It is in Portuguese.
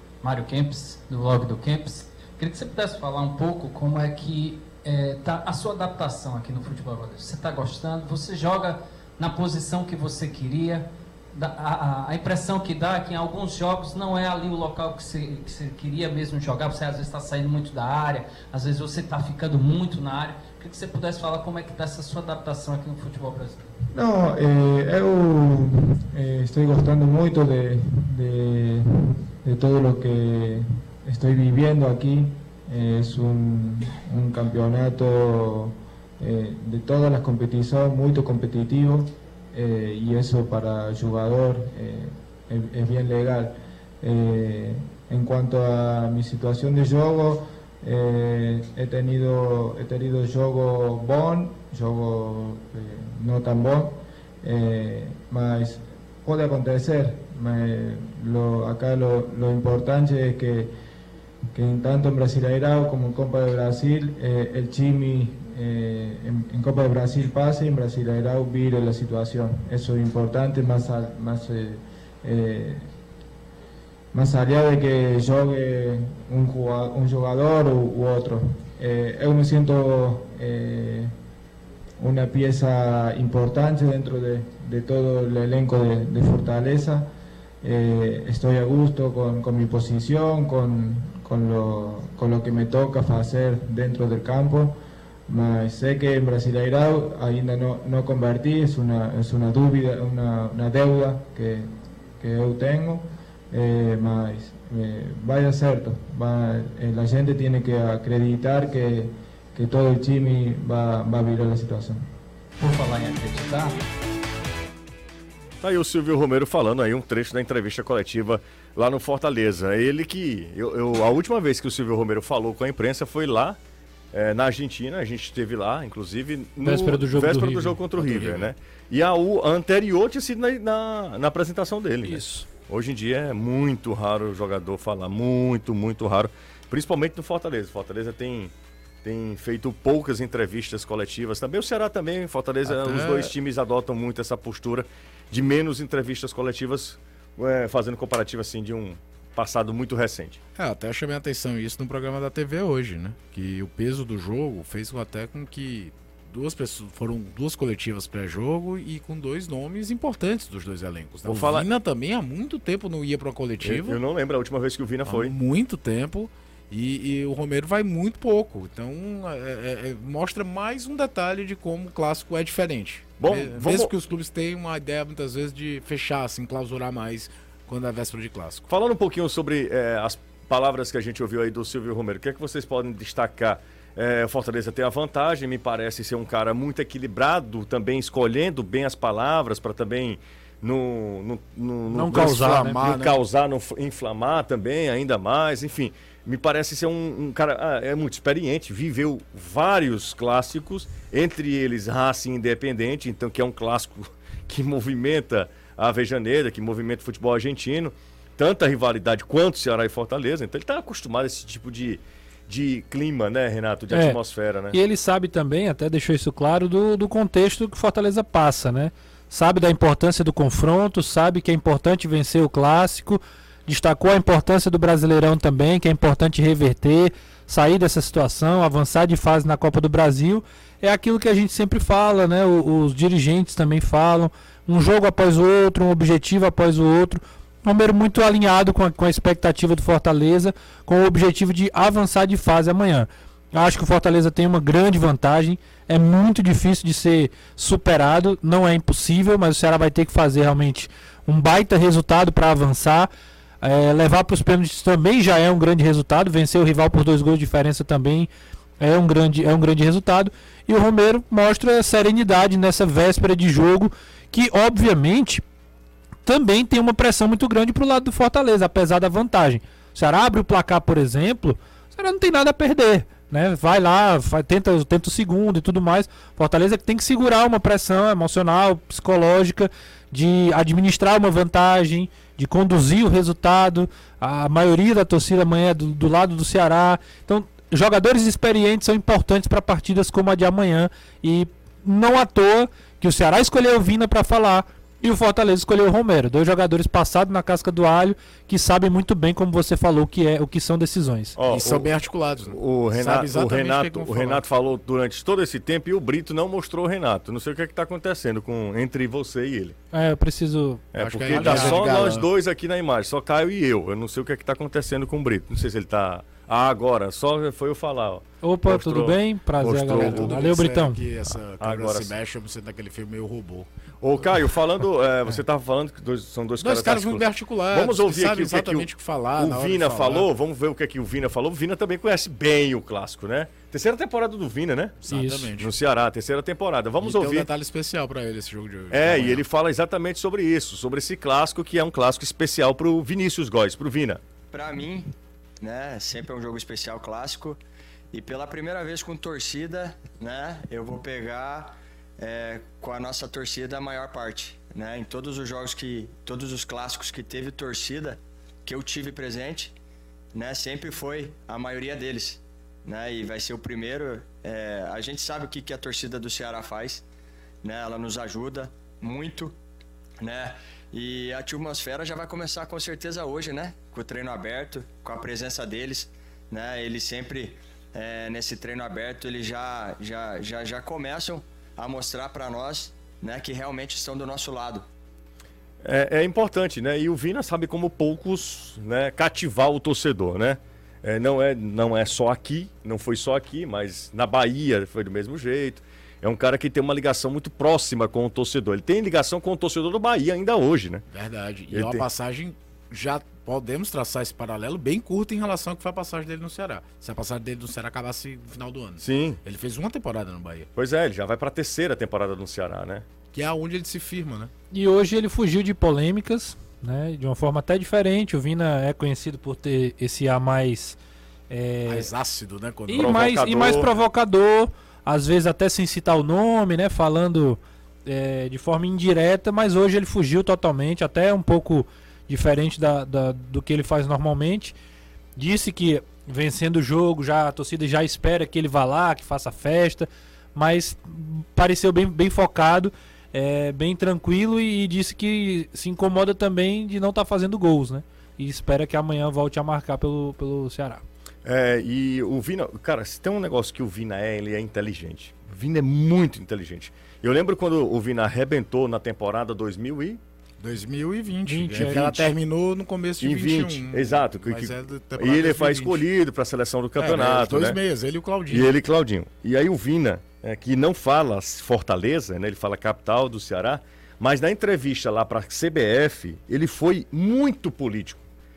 Mário Kempis, do blog do Kempis. Queria que você pudesse falar um pouco como é que está a sua adaptação aqui no futebol brasileiro. Você está gostando? Você joga na posição que você queria? A, a, a, impressão que dá é que em alguns jogos não é ali o local que você, que você queria mesmo jogar. Você às vezes está saindo muito da área, às vezes você está ficando muito na área. Queria que você pudesse falar como é que está essa sua adaptação aqui no futebol brasileiro. Não, eh, eu eh, estou gostando muito de, de, de todo o que estou vivendo aqui. Es un, un campeonato eh, de todas las competiciones muy competitivo eh, y eso para el jugador eh, es, es, bien legal. Eh, en cuanto a mi situación de juego, eh, he tenido he tenido juego bon, juego eh, tan bon, mas puede acontecer. Lo, acá lo, lo importante es que que tanto en Brasileirao como en Copa de Brasil eh, el Chimi eh, en, en, Copa de Brasil pase y en Brasileirao vire la situación. Eso es importante, más, más, eh, más allá de que juegue un jugador, un jugador u, otro. yo me siento una pieza importante dentro de, de todo el elenco de, Fortaleza. estoy a gusto con, con mi posición, con, con lo, con lo que me toca hacer dentro del campo. Mas sé que en Brasileirao ainda no, no convertí, es una, es una, dúvida, una, una deuda que, que eu tengo, eh, mas eh, vaya certo, va, eh, la gente tiene que acreditar que, que todo el time va, va a virar a situação. Por falar em acreditar, Tá aí o Silvio Romero falando aí um trecho da entrevista coletiva lá no Fortaleza. Ele que. Eu, eu, a última vez que o Silvio Romero falou com a imprensa foi lá é, na Argentina, a gente esteve lá, inclusive, no véspera do jogo, véspera do, do jogo contra o River, River, né? E a, o, a anterior tinha sido na, na, na apresentação dele. né? Hoje em dia é muito raro o jogador falar, muito, muito raro. Principalmente no Fortaleza. Fortaleza tem, tem feito poucas entrevistas coletivas. Também o Ceará também, Fortaleza, Até- os dois times adotam muito essa postura de menos entrevistas coletivas, é, fazendo comparativo assim de um passado muito recente. É, até chamei a atenção isso no programa da TV hoje, né? Que o peso do jogo fez até com que duas pessoas foram duas coletivas pré-jogo e com dois nomes importantes dos dois elencos. Né? Vou o falar- Vina também há muito tempo não ia para uma coletiva. Eu, eu não lembro a última vez que o Vina foi. Há muito tempo. E, e o Romero vai muito pouco. Então é- é- é- mostra mais um detalhe de como o clássico é diferente. Bom, Me- vamos- Mesmo que os clubes tenham uma ideia muitas vezes de fechar, assim, clausurar mais quando é véspera de clássico. Falando um pouquinho sobre é, as palavras que a gente ouviu aí do Silvio Romero, o que é que vocês podem destacar? É, o Fortaleza tem a vantagem, me parece ser um cara muito equilibrado, também escolhendo bem as palavras para também no, no, no- Não causar, inflamar, né? não causar, não inflamar também ainda mais, enfim. Me parece ser um, um cara ah, é muito experiente, viveu vários clássicos, entre eles Racing Independente, então que é um clássico que movimenta a Avejaneira, que movimenta o futebol argentino, tanta rivalidade quanto Ceará e Fortaleza, então ele está acostumado a esse tipo de, de clima, né, Renato, de É. atmosfera, né? E ele sabe também, até deixou isso claro, do, do contexto que Fortaleza passa, né? Sabe da importância do confronto, sabe que é importante vencer o clássico, destacou a importância do Brasileirão também, que é importante reverter, sair dessa situação, avançar de fase na Copa do Brasil. É aquilo que a gente sempre fala, né? Os dirigentes também falam, um jogo após o outro, um objetivo após o outro. Romero muito alinhado com a, com a expectativa do Fortaleza, com o objetivo de avançar de fase amanhã. Acho que o Fortaleza tem uma grande vantagem. É muito difícil de ser superado. Não é impossível, mas o Ceará vai ter que fazer realmente um baita resultado para avançar. É, levar para os pênaltis também já é um grande resultado. Vencer o rival por dois gols de diferença também é um grande, é um grande resultado. E o Romero mostra serenidade nessa véspera de jogo, que obviamente também tem uma pressão muito grande pro lado do Fortaleza, apesar da vantagem. O Ceará abre o placar, por exemplo, o Ceará não tem nada a perder. Né? Vai lá, vai, tenta, tenta o segundo e tudo mais. Fortaleza tem que segurar uma pressão emocional, psicológica, de administrar uma vantagem, de conduzir o resultado. A maioria da torcida amanhã é do, do lado do Ceará. Então, jogadores experientes são importantes para partidas como a de amanhã. E não à toa que o Ceará escolheu o Vina para falar e o Fortaleza escolheu o Romero, dois jogadores passados na casca do alho que sabem muito bem, como você falou, o que é o que são decisões. Oh, e são o, bem articulados. Né? O Renato, o Renato, o Renato falou durante todo esse tempo e o Brito não mostrou o Renato. Não sei o que é está acontecendo com entre você e ele. É, eu preciso. É Acho porque tá só nós dois aqui na imagem, só Caio e eu. Eu não sei o que é está acontecendo com o Brito. Não sei se ele está ah, agora, só foi eu falar, ó. Opa, mostrou, tudo bem? Prazer, mostrou, galera. Tudo Valeu, Britão. Que essa agora se mexe, você naquele filme meio robô. Ô, Caio, falando, é, você estava falando que dois, são dois, dois caras, caras muito bem articulados. Vamos ouvir aqui exatamente o que, é que o, falar, o Vina falou. Vamos ver o que, é que o Vina falou. O Vina também conhece bem o clássico, né? Terceira temporada do Vina, né? Exatamente. No Ceará, terceira temporada. Vamos e ouvir. Tem um detalhe especial para ele esse jogo de hoje. É, e ele fala exatamente sobre isso, sobre esse clássico que é um clássico especial para o Vinícius Góes, para o Vina. Para mim, né? Sempre é um jogo especial, clássico. E pela primeira vez com torcida, né? Eu vou pegar é, com a nossa torcida a maior parte, né? Em todos os jogos que, todos os clássicos que teve torcida, que eu tive presente, né? Sempre foi a maioria deles, né? E vai ser o primeiro. É, a gente sabe o que, que a torcida do Ceará faz, né? Ela nos ajuda muito, né? E a atmosfera já vai começar com certeza hoje, né? Com o treino aberto, com a presença deles, né? Eles sempre é, nesse treino aberto eles já já já, já começam a mostrar para nós, né? Que realmente estão do nosso lado. É, é, importante, né? E o Vina sabe como poucos, né? Cativar o torcedor, né? É, não é não é só aqui, não foi só aqui, mas na Bahia foi do mesmo jeito é um cara que tem uma ligação muito próxima com o torcedor. Ele tem ligação com o torcedor do Bahia ainda hoje, né? Verdade. E Ele é uma tem... passagem, já podemos traçar esse paralelo bem curto em relação ao que foi a passagem dele no Ceará. Se a passagem dele no Ceará acabasse no final do ano. Sim. Ele fez uma temporada no Bahia. Pois é, ele já vai para a terceira temporada no Ceará, né? Que é onde ele se firma, né? E hoje ele fugiu de polêmicas, né? De uma forma até diferente. O Vina é conhecido por ter esse ar mais. É... Mais ácido, né? Quando... E, mais, e mais provocador às vezes até sem citar o nome, né? Falando é, de forma indireta, mas hoje ele fugiu totalmente, até um pouco diferente da, da, do que ele faz normalmente. Disse que vencendo o jogo, já a torcida já espera que ele vá lá, que faça festa, mas pareceu bem, bem focado, é, bem tranquilo e, e, disse que se incomoda também de não estar tá fazendo gols, né? E espera que amanhã volte a marcar pelo, pelo Ceará. É, e o Vina, cara, se tem um negócio que o Vina é, ele é inteligente. O Vina é muito inteligente. Eu lembro quando o Vina arrebentou na temporada 2000 e 2020. 20, é, ela terminou no começo de 21. 20, exato. Que, que, e ele foi escolhido para a seleção do campeonato. É, dois né? meses, ele e o Claudinho. E ele e Claudinho. E aí o Vina, é, que não fala Fortaleza, né? ele fala capital do Ceará, mas na entrevista lá para a CBF, ele foi muito político